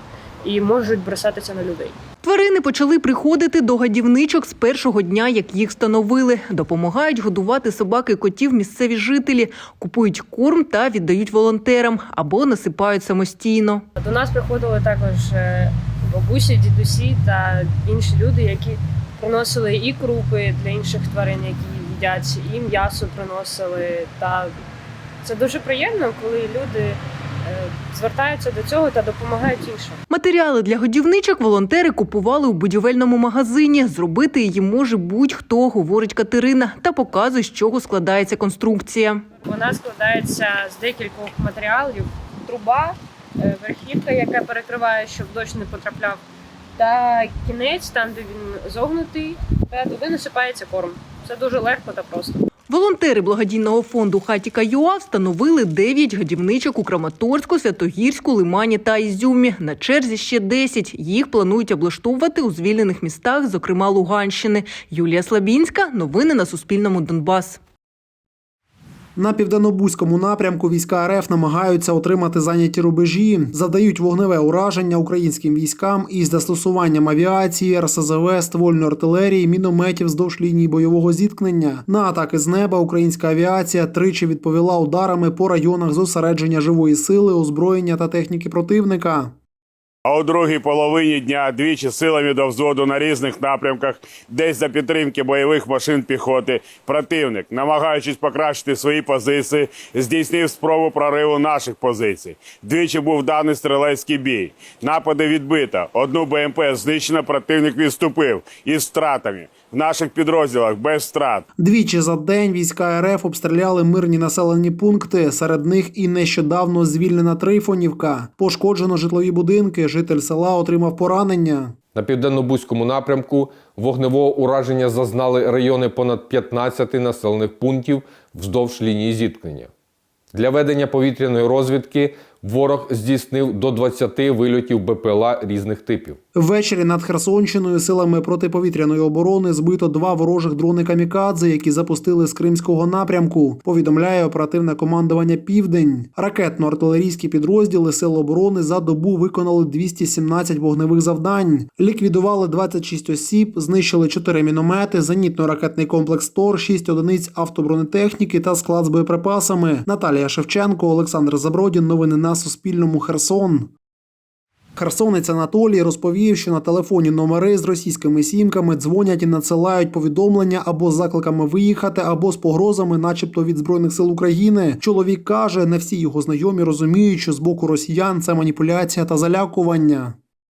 і можуть бросатися на людей. Тварини почали приходити до гадівничок з першого дня, як їх встановили. Допомагають годувати собак і котів місцеві жителі, купують корм та віддають волонтерам або насипають самостійно. До нас приходили також е, бабусі, дідусі та інші люди, які приносили і крупи для інших тварин, які їдять, і м'ясо приносили. Та це дуже приємно, коли люди звертаються до цього та допомагають іншим. Матеріали для годівничок волонтери купували у будівельному магазині. Зробити її може будь-хто, говорить Катерина, та показує, з чого складається конструкція. Вона складається з декількох матеріалів: труба, е, верхівка, яка перекриває, щоб дощ не потрапляв, та кінець, там де він зогнутий, та туди насипається корм. Це дуже легко та просто. Волонтери благодійного фонду Хатіка ЮА встановили 9 годівничок у Краматорську, Святогірську, Лимані та Ізюмі. На черзі ще 10. Їх планують облаштовувати у звільнених містах, зокрема Луганщини. Юлія Слабінська. Новини на Суспільному. Донбас. На південнобузькому напрямку війська РФ намагаються отримати зайняті рубежі, завдають вогневе ураження українським військам із застосуванням авіації, РСЗВ, ствольної артилерії, мінометів вздовж лінії бойового зіткнення. На атаки з неба українська авіація тричі відповіла ударами по районах зосередження живої сили, озброєння та техніки противника. А у другій половині дня двічі силами до взводу на різних напрямках, десь за підтримки бойових машин піхоти, противник, намагаючись покращити свої позиції, здійснив спробу прориву наших позицій. Двічі був даний стрілецький бій. Напади відбито. Одну БМП знищено, противник відступив із втратами. В наших підрозділах без втрат. Двічі за день війська РФ обстріляли мирні населені пункти. Серед них і нещодавно звільнена Трифонівка. Пошкоджено житлові будинки. Житель села отримав поранення. На південно-бузькому напрямку вогневого ураження зазнали райони понад 15 населених пунктів вздовж лінії зіткнення. Для ведення повітряної розвідки ворог здійснив до 20 вильотів БПЛА різних типів. Ввечері над Херсонщиною силами протиповітряної оборони збито два ворожих дрони камікадзе, які запустили з кримського напрямку. Повідомляє оперативне командування Південь. Ракетно-артилерійські підрозділи Сил оборони за добу виконали 217 вогневих завдань. Ліквідували 26 осіб, знищили 4 міномети, зенітно-ракетний комплекс ТОР, 6 одиниць автобронетехніки та склад з боєприпасами. Наталія Шевченко, Олександр Забродін. Новини на Суспільному. Херсон. Херсонець Анатолій розповів, що на телефоні номери з російськими сімками дзвонять і надсилають повідомлення або з закликами виїхати, або з погрозами, начебто від збройних сил України. Чоловік каже, не всі його знайомі розуміють, що з боку росіян це маніпуляція та залякування.